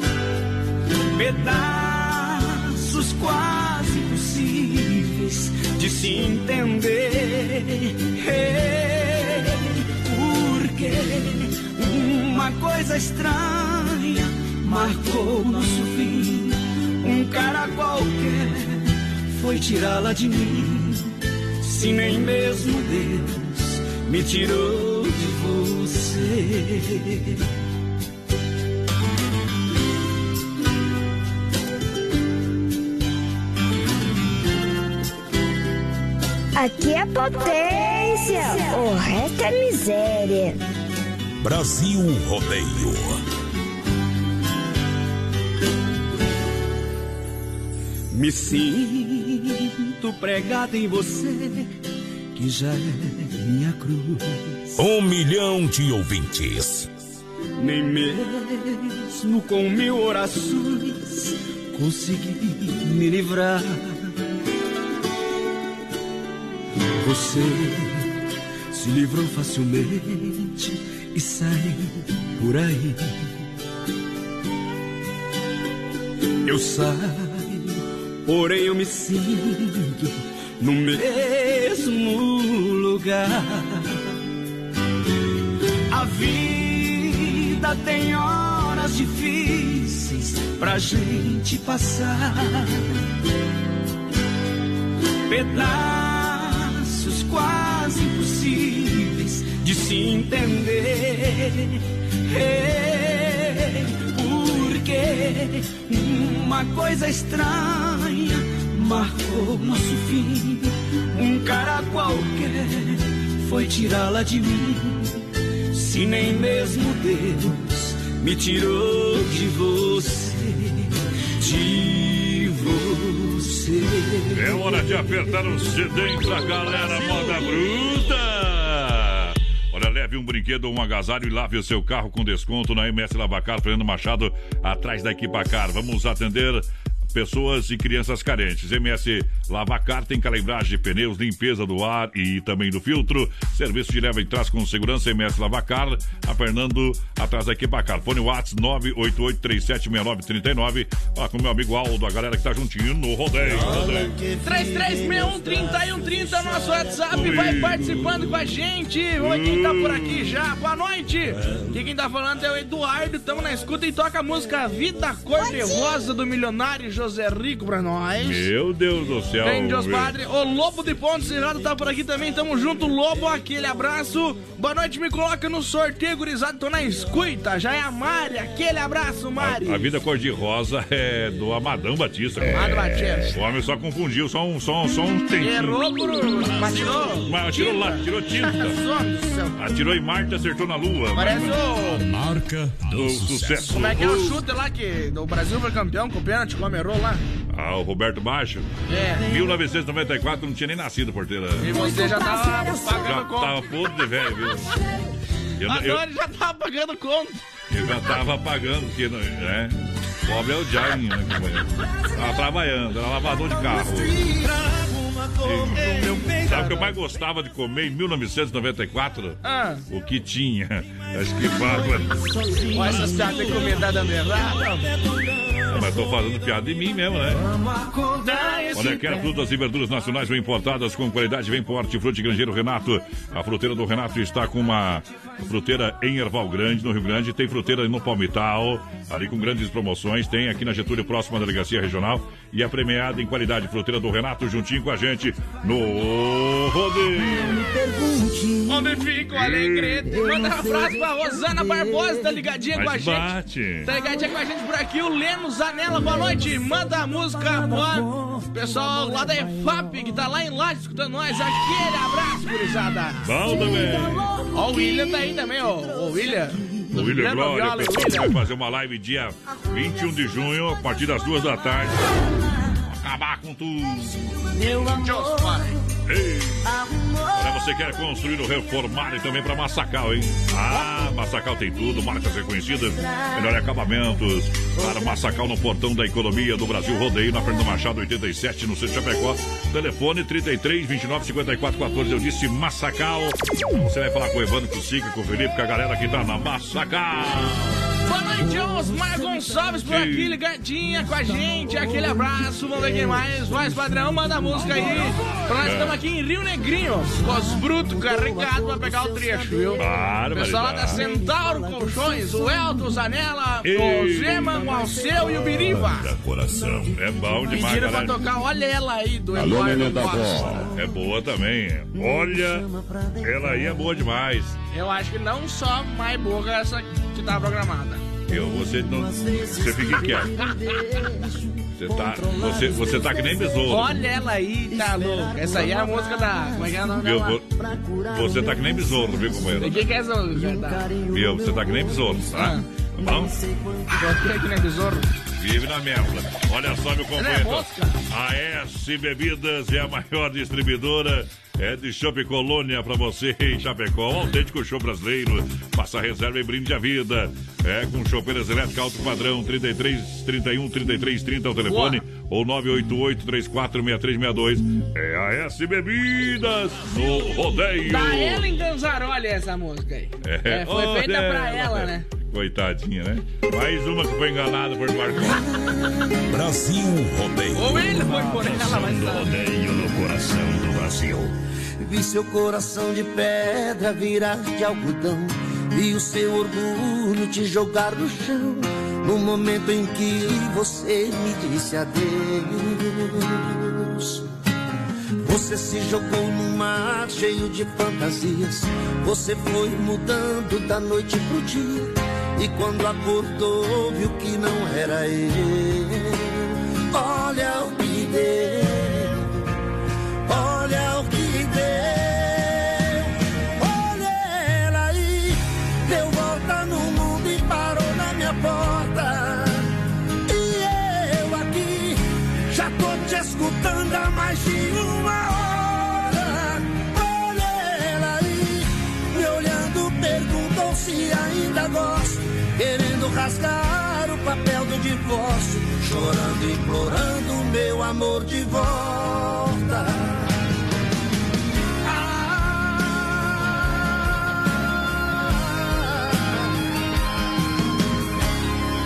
Pedaços quase impossíveis de se entender. Porque uma coisa estranha marcou nosso fim. Um cara qualquer foi tirá-la de mim. Se nem mesmo Deus me tirou de você. Aqui é potência, o resto é miséria. Brasil Rodeio. Me sinto pregado em você, que já é minha cruz. Um milhão de ouvintes. Nem mesmo com mil orações consegui me livrar. Você se livrou facilmente e saiu por aí. Eu saio, porém eu me sinto no mesmo lugar. A vida tem horas difíceis pra gente passar. De se entender. Porque uma coisa estranha marcou nosso fim. Um cara qualquer foi tirá-la de mim. Se nem mesmo Deus me tirou de você, de você. É hora de apertar o CD pra galera moda bruta. Leve um brinquedo ou um agasalho e lave o seu carro com desconto na MS Lavacar, Fernando Machado, atrás da Equipacar. Vamos atender pessoas e crianças carentes. MS Lavacar tem calibragem de pneus, limpeza do ar e também do filtro. Serviço de leva e traz com segurança MS Lavacar, a Fernando atrás da Equipacar. Fone Whats 988376939. Fala com meu amigo Aldo, a galera que tá juntinho no rodeio. rodeio. 33613130, nosso WhatsApp, vai participando com a gente. Oi, quem tá por aqui já? Boa noite. Aqui quem tá falando é o Eduardo, tamo na escuta e toca a música Vida Cor de Rosa do milionário José Rico pra nós. Meu Deus do céu. Bem, Deus Padre. O Lobo de Ponte Cerrado tá por aqui também. Tamo junto, Lobo. Aquele abraço. Boa noite, me coloca no sorteio, gurizada. Tô na escuta. Já é a Mari. Aquele abraço, Mari. A vida cor-de-rosa é do Amadão Batista. Amado Batista. O homem só confundiu, só um, só um, só um tempinho. Errou, Bruno. Mas tirou. Mas atirou lá, tirou tinta. Do. Atirou em Marte acertou na Lua. Parece o. Marca do sucesso. Como é que é o chute lá que o Brasil foi campeão com o pênalti, como errou lá? Ah, o Roberto Baixo. É. 1994 não tinha nem nascido, porteira. E você já tava pagando conta. tava podre de velho, viu? Eu, eu, Agora ele já tava pagando conta. Eu já tava pagando, porque, né? Pobre é o Jaime, né, companheiro? Tava trabalhando, era lavador de carro. E, sabe o que eu mais gostava de comer em 1994? Ah. O que tinha. Acho que bárbaro. Olha essas piadas encomendadas errada. Ah, Mas tô fazendo piada de mim mesmo, né? Olha, quer frutas e verduras nacionais ou importadas com qualidade bem forte. Frute Grangeiro Renato. A fruteira do Renato está com uma fruteira em Erval Grande, no Rio Grande. Tem fruteira no Palmital, ali com grandes promoções. Tem aqui na Getúlio, próxima da Delegacia Regional. E é premiada em qualidade. Fruteira do Renato, juntinho com a gente no Rodeio. Onde fica o Alegrete? Manda um abraço pra Rosana Barbosa, tá ligadinha com a Mas gente. bate. Tá ligadinha com a gente por aqui, o Leno Zanella, boa noite. Manda a música, boa. Pessoal lá da EFAP, que tá lá em Laje escutando nós. Aquele abraço, gurizada. Bom também. Ó, o William tá aí também, ó. O William. O William Glória, Viola, pessoal, William? vai fazer uma live dia 21 de junho, a partir das duas da tarde. Acabar com tudo. Deus, pai. Olha, você quer construir ou reformar e também para Massacal, hein? Ah, Massacal tem tudo, marcas reconhecidas, melhor acabamentos. Para Massacal no portão da economia do Brasil, rodeio na Fernando Machado 87, no centro de Chapecó. Telefone 33 29 54 14. Eu disse Massacal. Você vai falar com o Evandro, com o Sica, com o Felipe, com a galera que tá na Massacal. Boa noite, Osmar Gonçalves por aqui, ligadinha com a gente. Aquele abraço, vamos ver quem mais. Voz padrão, manda a música aí. Pra nós estamos aqui em Rio Negrinho, com os brutos carregados pra pegar o trecho, viu? Barbaridade. Pessoal lá da Centauro Colchões, o Elton Zanella, o Zema, o Alceu e o Biriva. Coração. É bom demais, Pediram pra tocar Olha Ela Aí, do Alô, Eduardo Costa. É boa também. Olha, ela aí é boa demais. Eu acho que não só mais boa que essa que tá programada. Eu, você não. Você fica quieto. Você tá, você, você tá que nem besouro. Olha ela aí, tá louco. Essa aí é a música da. Como é que é o nome Viu? dela? Vo- Você tá que nem besouro, viu, O companheiro? que, que é essa? Viu? Você tá que nem besouro, tá? Tá bom? Você aqui, né, besouro? Vive na merda. Olha só, meu é companheiro. A S Bebidas é a maior distribuidora. É de Chopp Colônia pra você em Chapecó. Um autêntico show brasileiro. Faça reserva e brinde a vida. É com chopeiras elétricas alto padrão 33 31 33 30 é o telefone. Ou 988 34 6362. É a S Bebidas no rodeio. Da Ellen Ganzaroli essa música aí. É, foi olha feita pra ela, né? Coitadinha, né? Mais uma que foi enganada por Marcos. Brasil Rodeio. Ou ele foi por ela, mas tá. Rodeio no coração do Brasil. Vi seu coração de pedra virar de algodão. Vi o seu orgulho te jogar no chão. No momento em que você me disse adeus. Você se jogou num mar cheio de fantasias. Você foi mudando da noite pro dia. E quando acordou, viu que não era eu. Olha o que deu. Rasgar o papel do divórcio. Chorando, implorando meu amor de volta.